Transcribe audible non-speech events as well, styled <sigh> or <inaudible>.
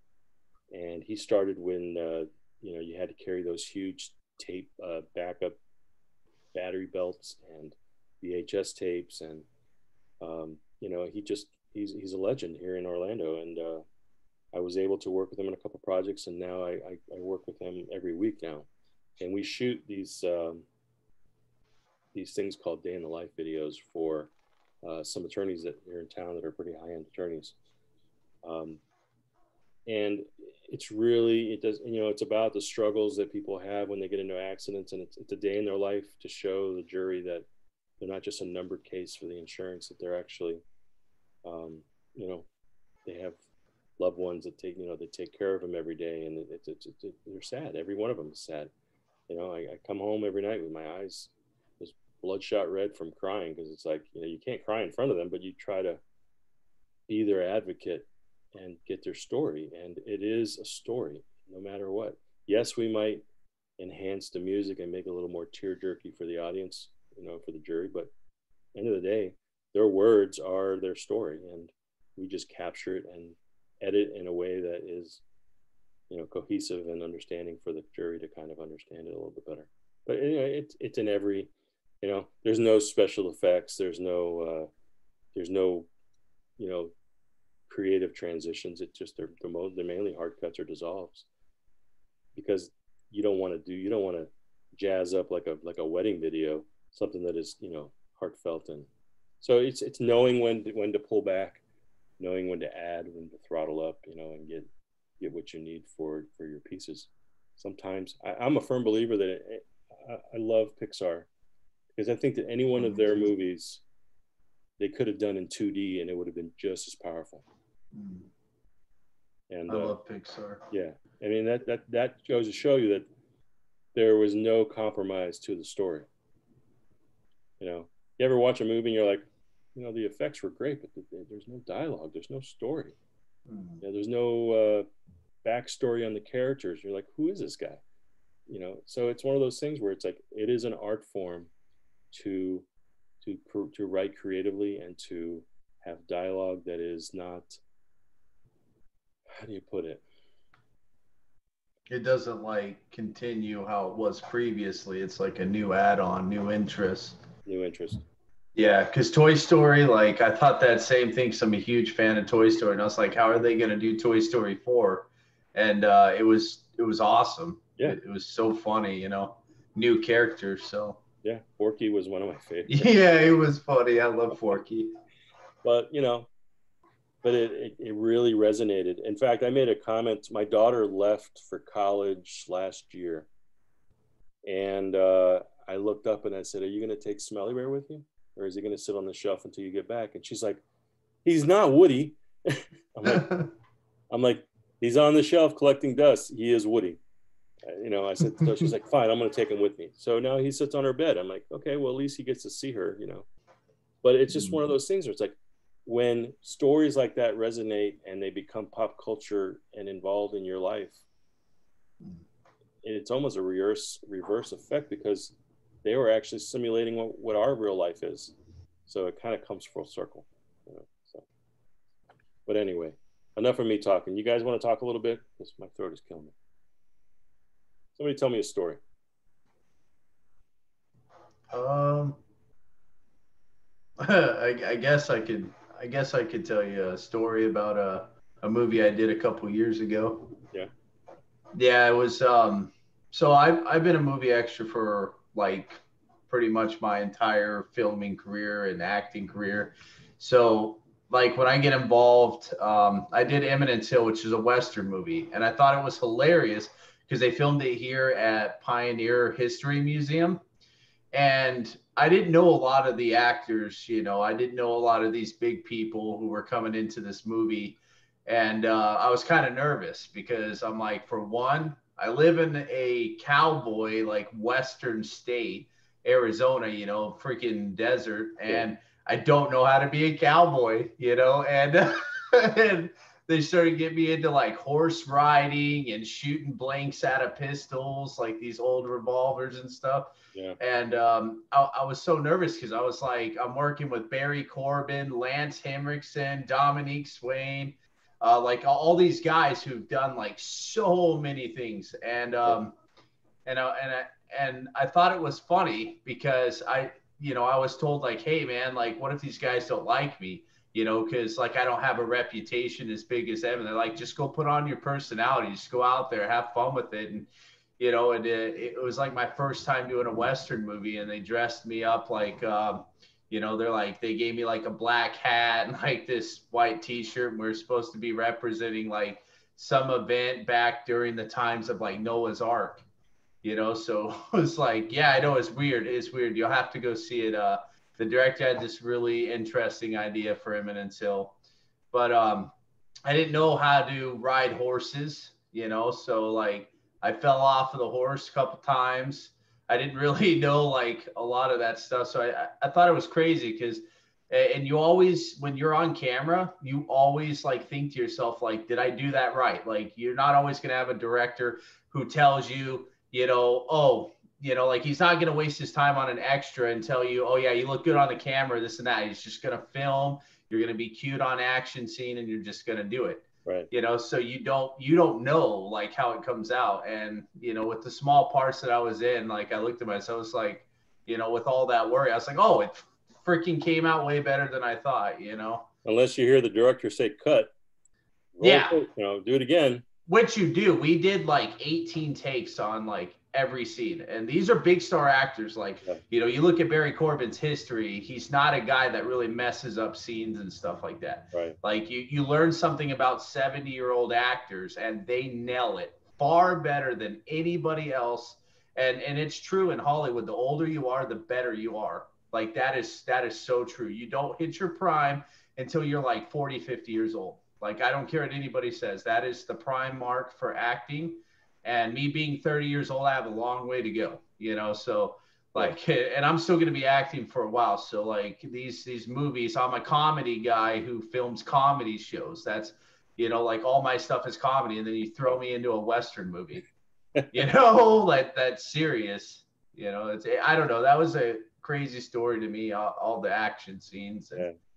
And he started when, uh, you know, you had to carry those huge tape uh, backup battery belts and VHS tapes and um, you know, he just he's he's a legend here in Orlando, and uh, I was able to work with him on a couple projects, and now I, I, I work with him every week now, and we shoot these um, these things called day in the life videos for uh, some attorneys that are in town that are pretty high end attorneys. Um, and it's really it does you know it's about the struggles that people have when they get into accidents and it's, it's a day in their life to show the jury that they're not just a numbered case for the insurance that they're actually um, you know they have loved ones that take you know they take care of them every day and it's it, it, they're sad every one of them is sad you know I, I, come home every night with my eyes bloodshot red from crying because it's like you know you can't cry in front of them, but you try to be their advocate and get their story, and it is a story no matter what. Yes, we might enhance the music and make it a little more tear jerky for the audience, you know, for the jury, but end of the day, their words are their story, and we just capture it and edit in a way that is you know cohesive and understanding for the jury to kind of understand it a little bit better but know it's it's in every you know there's no special effects. There's no uh there's no you know creative transitions. It just they're they're, mo- they're mainly hard cuts or dissolves. Because you don't want to do you don't want to jazz up like a like a wedding video something that is you know heartfelt and so it's it's knowing when to, when to pull back knowing when to add when to throttle up you know and get get what you need for for your pieces. Sometimes I, i'm a firm believer that it, I, I love pixar because i think that any one of their movies they could have done in 2d and it would have been just as powerful. Mm. and I uh, love Pixar. yeah. I mean that that that goes to show you that there was no compromise to the story. You know you ever watch a movie and you're like you know the effects were great but th- there's no dialogue there's no story. Mm. you know, there's no uh, backstory on the characters. You're like who is this guy? You know so it's one of those things where it's like it is an art form to to to write creatively and to have dialogue that is not how do you put it It doesn't like continue how it was previously. It's like a new add-on, new interest. new interest Yeah, because Toy Story, like I thought that same thing. 'cause I'm a huge fan of Toy Story, and I was like, how are they gonna do Toy Story four? And uh, it was it was awesome. Yeah. it, it was so funny, you know, new characters. So yeah forky was one of my favorites. <laughs> Yeah, it was funny. I love Forky. but you know but it, it, it really resonated. In fact i made a comment. My daughter left for college last year. And uh, i looked up and i said are you going to take smelly bear with you? Or is he going to sit on the shelf until you get back? And she's like he's not woody. <laughs> I'm like <laughs> i'm like he's on the shelf collecting dust. He is woody you know i said so she's like fine i'm going to take him with me. So now he sits on her bed. I'm like okay well at least he gets to see her you know. But it's just one of mm-hmm. those things where it's like when stories like that resonate and they become pop culture and involved in your life it's almost a reverse reverse effect because they were actually simulating what, what our real life is. So it kind of comes full circle you know so. But anyway enough of me talking. You guys want to talk a little bit? Because my throat is killing me somebody tell me a story Um, <laughs> I, I guess I could. I guess I could tell you a story about a a movie I did a couple years ago. Yeah. Yeah, it was. Um, so I've I've been a movie extra for like pretty much my entire filming career and acting career. So like when I get involved, um, I did Eminence Hill, which is a western movie, and I thought it was hilarious because they filmed it here at Pioneer History Museum and I didn't know a lot of the actors, you know, I didn't know a lot of these big people who were coming into this movie. And uh, I was kind of nervous because I'm like, for one, I live in a cowboy, like Western state, Arizona, you know, freaking desert. And I don't know how to be a cowboy, you know, and, <laughs> and they started getting me into like horse riding and shooting blanks out of pistols, like these old revolvers and stuff. yeah And um, I, I was so nervous because I was like, I'm working with Barry Corbin, Lance Henriksen, Dominique Swain, uh, like all these guys who've done like so many things. And um, and I, and I, and I thought it was funny because I, you know, I was told like, hey man, like what if these guys don't like me? You know, because like I don't have a reputation as big as them. And they're like, just go put on your personality, just go out there, have fun with it. And you know, and it, it was like my first time doing a Western movie, and they dressed me up like, um, you know, they're like, they gave me like a black hat and <laughs> like this white T-shirt. And we are supposed to be representing like some event back during the times of like Noah's Ark, you know. So <laughs> it was like, yeah, I know it's weird. It's weird. You'll have to go see it. Uh, the director had this really interesting idea for Eminence Hill, but um, I didn't know how to ride horses, you know, so like I fell off of the horse a couple times. I didn't <laughs> really know like a lot of that stuff. So I, I thought it was crazy because, and you always, when you're on camera, you always like think to yourself, like, did I do that right? Like, you're not always going to have a director who tells you, you know, oh, you know, like he's not going to waste his time on an extra and tell you, oh, yeah, you look good on the camera, this and that. He's just going to film. You're going to be cute on action scene and you're just going to do it Right. you know so you don't you don't know like how it comes out and you know with the small parts that i was in like i looked at myself I was like you know with all that worry i was like oh it freaking came out way better than i thought you know Unless you hear the director say cut. Yeah. You know, do it again. which you do we did like 18 takes on like every scene and these are big star actors like Yeah. you know you look at barry corbin's history he's not a guy that really messes up scenes and stuff like that Right. Like you, you learn something about 70 year old actors and they nail it far better than anybody else. And and it's true in Hollywood. The older you are, the better you are. Like that is that is so true. You don't hit your prime until you're like 40, 50 years old. Like I don't care what anybody says. That is the prime mark for acting. And me being 30 years old, I have a long way to go. You know, so like <laughs> and i'm still going to be acting for a while so like these these movies i'm a comedy guy who films comedy shows that's you know like all my stuff is comedy and then you throw me into a western movie <laughs> you know <laughs> like that's serious you know it's i don't know that was a crazy story to me all, all the action scenes and, Yeah.